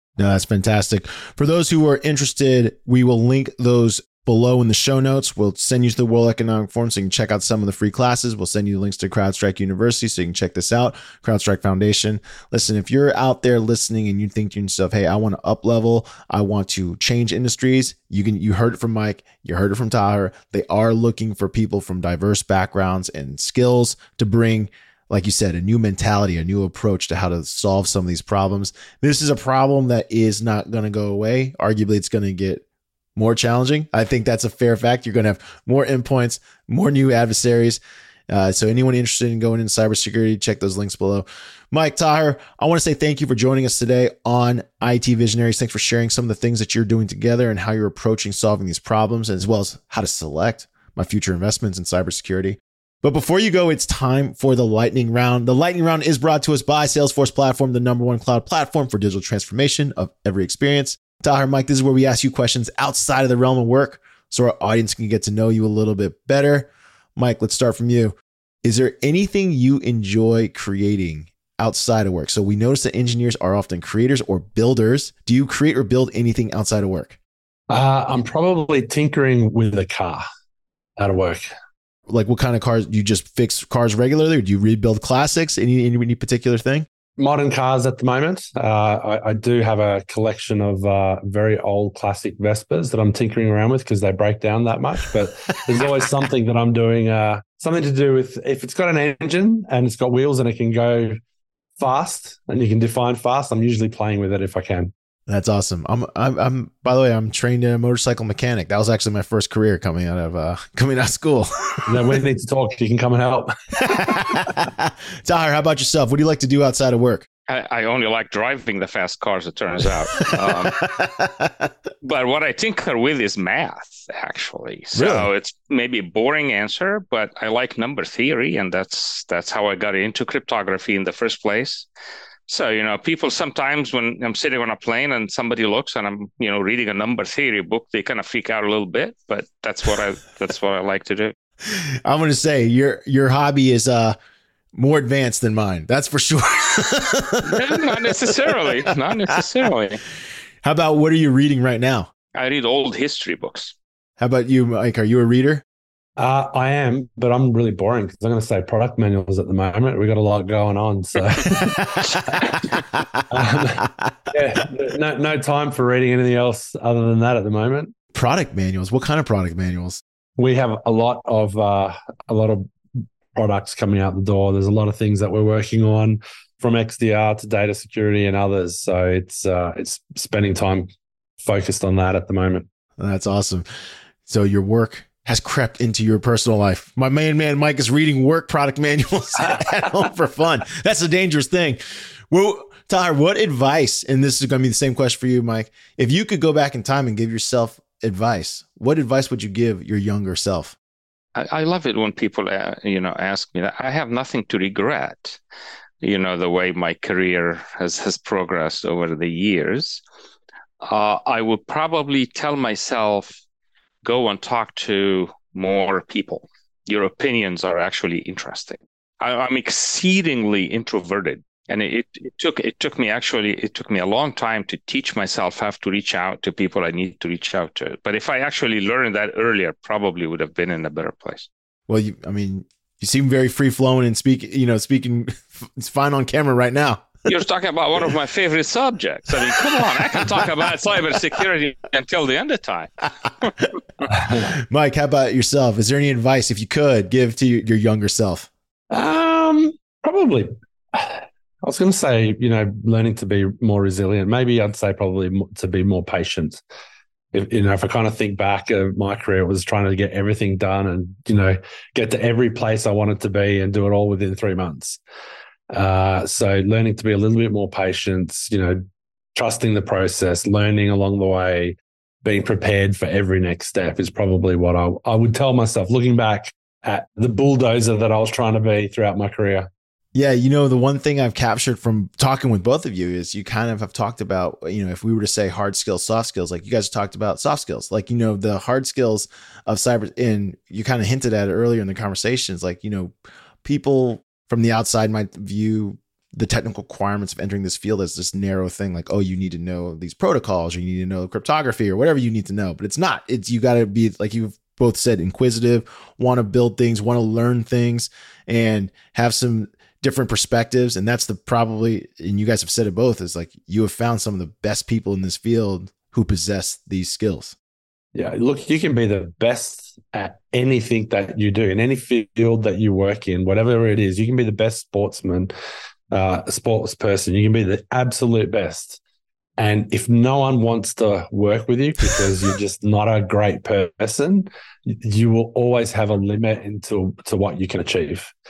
No, that's fantastic. For those who are interested, we will link those below in the show notes. We'll send you to the World Economic Forum so you can check out some of the free classes. We'll send you links to CrowdStrike University so you can check this out. CrowdStrike Foundation. Listen, if you're out there listening and you think to yourself, "Hey, I want to up level. I want to change industries," you can. You heard it from Mike. You heard it from Taher. They are looking for people from diverse backgrounds and skills to bring like you said, a new mentality, a new approach to how to solve some of these problems. This is a problem that is not going to go away. Arguably, it's going to get more challenging. I think that's a fair fact. You're going to have more endpoints, more new adversaries. Uh, so anyone interested in going into cybersecurity, check those links below. Mike Taher, I want to say thank you for joining us today on IT Visionaries. Thanks for sharing some of the things that you're doing together and how you're approaching solving these problems, as well as how to select my future investments in cybersecurity. But before you go, it's time for the lightning round. The lightning round is brought to us by Salesforce Platform, the number one cloud platform for digital transformation of every experience. Taher, Mike, this is where we ask you questions outside of the realm of work so our audience can get to know you a little bit better. Mike, let's start from you. Is there anything you enjoy creating outside of work? So we notice that engineers are often creators or builders. Do you create or build anything outside of work? Uh, I'm probably tinkering with a car out of work. Like what kind of cars? Do you just fix cars regularly or do you rebuild classics? Any, any, any particular thing? Modern cars at the moment. Uh, I, I, do have a collection of uh, very old classic Vespas that I'm tinkering around with because they break down that much. But there's always something that I'm doing, uh, something to do with if it's got an engine and it's got wheels and it can go fast and you can define fast. I'm usually playing with it if I can. That's awesome. I'm, I'm, I'm, by the way, I'm trained in a motorcycle mechanic. That was actually my first career coming out of, uh, coming out of school. then we need to talk. You can come and help. Taher, how about yourself? What do you like to do outside of work? I, I only like driving the fast cars, it turns out. Um, but what I tinker with is math, actually. So really? it's maybe a boring answer, but I like number theory, and that's that's how I got into cryptography in the first place. So, you know, people sometimes when I'm sitting on a plane and somebody looks and I'm, you know, reading a number theory book, they kind of freak out a little bit, but that's what I that's what I like to do. I'm going to say your your hobby is uh more advanced than mine. That's for sure. not necessarily. Not necessarily. How about what are you reading right now? I read old history books. How about you, Mike? Are you a reader? Uh, I am, but I'm really boring because I'm going to say product manuals at the moment. We got a lot going on, so um, yeah, no, no time for reading anything else other than that at the moment. Product manuals? What kind of product manuals? we have a lot of uh, a lot of products coming out the door. There's a lot of things that we're working on from XDR to data security and others. So it's uh, it's spending time focused on that at the moment. That's awesome. So your work has crept into your personal life. My main man Mike is reading work product manuals at home for fun. That's a dangerous thing. Well, Tyler, what advice, and this is going to be the same question for you, Mike. If you could go back in time and give yourself advice, what advice would you give your younger self? I, I love it when people, uh, you know, ask me that. I have nothing to regret. You know, the way my career has has progressed over the years. Uh, I would probably tell myself, go and talk to more people. Your opinions are actually interesting. I, I'm exceedingly introverted and it, it took it took me actually it took me a long time to teach myself how to reach out to people I need to reach out to. But if I actually learned that earlier, probably would have been in a better place. Well, you, I mean, you seem very free flowing and speak. You know, speaking it's fine on camera right now. You're talking about one of my favorite subjects. I mean, come on, I can talk about cybersecurity until the end of time. Mike, how about yourself? Is there any advice, if you could, give to your younger self? Um, probably I was going to say, you know, learning to be more resilient. Maybe I'd say probably to be more patient. If, you know, if I kind of think back of my career, it was trying to get everything done and you know get to every place I wanted to be and do it all within three months. Uh, so learning to be a little bit more patient, you know, trusting the process, learning along the way, being prepared for every next step is probably what I, I would tell myself. Looking back at the bulldozer that I was trying to be throughout my career. Yeah, you know, the one thing I've captured from talking with both of you is you kind of have talked about, you know, if we were to say hard skills, soft skills, like you guys talked about soft skills, like, you know, the hard skills of cyber, and you kind of hinted at it earlier in the conversations, like, you know, people from the outside might view the technical requirements of entering this field as this narrow thing, like, oh, you need to know these protocols, or you need to know cryptography, or whatever you need to know. But it's not. It's you got to be, like you've both said, inquisitive, want to build things, want to learn things, and have some different perspectives and that's the probably and you guys have said it both is like you have found some of the best people in this field who possess these skills yeah look you can be the best at anything that you do in any field that you work in whatever it is you can be the best sportsman uh sports person you can be the absolute best and if no one wants to work with you because you're just not a great person you will always have a limit into to what you can achieve